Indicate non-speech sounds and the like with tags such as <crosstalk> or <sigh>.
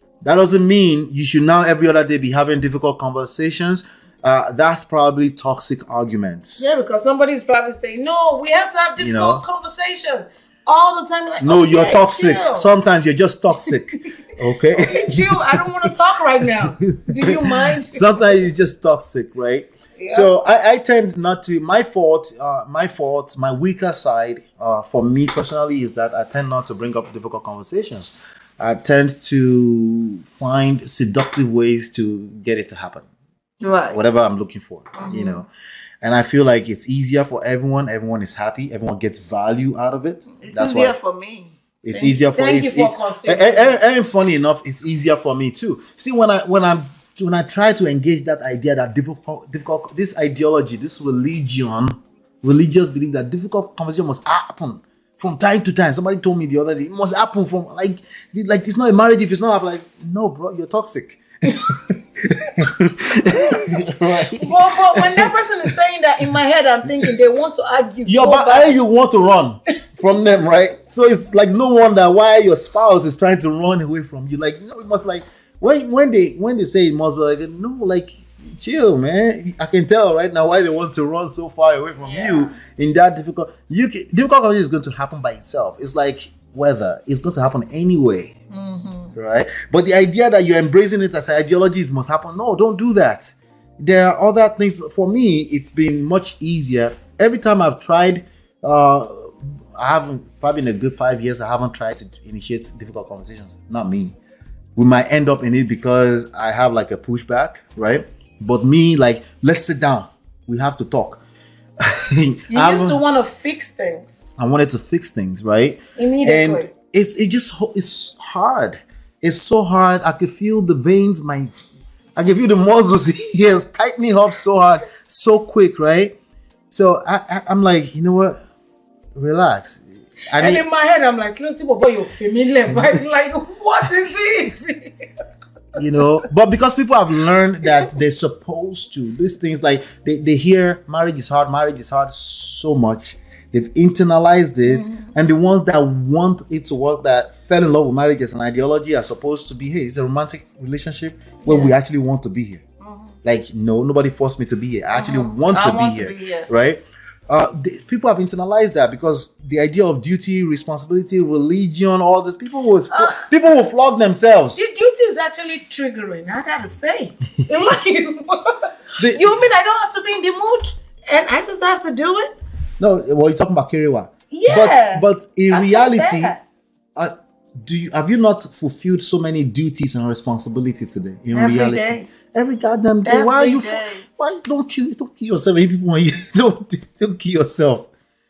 that doesn't mean you should now every other day be having difficult conversations. Uh, that's probably toxic arguments. Yeah, because somebody's probably saying, "No, we have to have difficult You know? conversations all the time." Like, No, okay, you're toxic. Chill. Sometimes you're just toxic. <laughs> okay. Chill, I don't want to talk right now. <laughs> Do you mind? sometimes it's just toxic right so I, I tend not to my fault uh, my fault my weaker side uh, for me personally is that i tend not to bring up difficult conversations i tend to find seductive ways to get it to happen right. whatever i'm looking for Mm-hmm. you know and i feel like it's easier for everyone everyone is happy everyone gets value out of it It's easier for me. it's Thank- easier for thank it's, you for it's- eh, considering. and, and- and funny enough, it's easier for me too. See, when I when I'm when I try to engage that idea that difficult, difficult this ideology, this religion, religious belief that difficult conversation must happen from time to time. Somebody told me the other day it must happen from like like it's not a marriage if it's not happening. Like, no, bro, you're <laughs> toxic. <laughs> right. But, but when that person is saying that in my head, I'm thinking they want to argue. You're so ba- bad. and you want to run <laughs> from them, right? So it's like no wonder why your spouse is trying to run away from you. Like no, it must like when when they when they say it must be like no, like chill, man. I can tell right now why they want to run so far away from you in that difficult. You can, difficult conversation is going to happen by itself. It's like weather. It's going to happen anyway, right? But the idea that you're embracing it as ideologies must happen. No, don't do that there are other things for me it's been much easier every time i've tried uh i haven't probably in a good five years i haven't tried to initiate difficult conversations not me we might end up in it because i have like a pushback right but me like let's sit down we have to talk <laughs> You I used to haven't- want to fix things I wanted to fix things, right? Immediately. And it's it just ho- it's hard. It's so hard. I could feel the veins, my I could feel the muscles <laughs> yes, tightening up so hard, so quick, right? So I, I I'm like, you know what? Relax. I and need- in my head, I'm like, "Look, boy, you're familiar." <laughs> But like, what is it? you know but because people have learned that they're supposed to these things like they, they hear marriage is hard marriage is hard so much they've internalized it Mm. and the ones that want it to work that fell in love with marriage as an ideology are supposed to be hey it's a romantic relationship where we actually want to be here like no nobody forced me to be here i actually want, Mm-hmm. I to, want be, to here, be here. right uh, the, people have internalized that because the idea of duty, responsibility, religion, all this people will Uh, people will flog themselves. Your duty is actually triggering. I gotta say, Am <laughs> I- The- you mean I don't have to be in the mood, and I just have to do it? No, well, you're talking about Kerewa. But Yeah. but in I feel reality, bad. uh, do you have you not fulfilled so many duties and responsibility today? In Every reality, day. every goddamn day. why are Every you? day. <laughs> Why don't kill? Don't kill yourself. Hey, people, you don't don't kill yourself.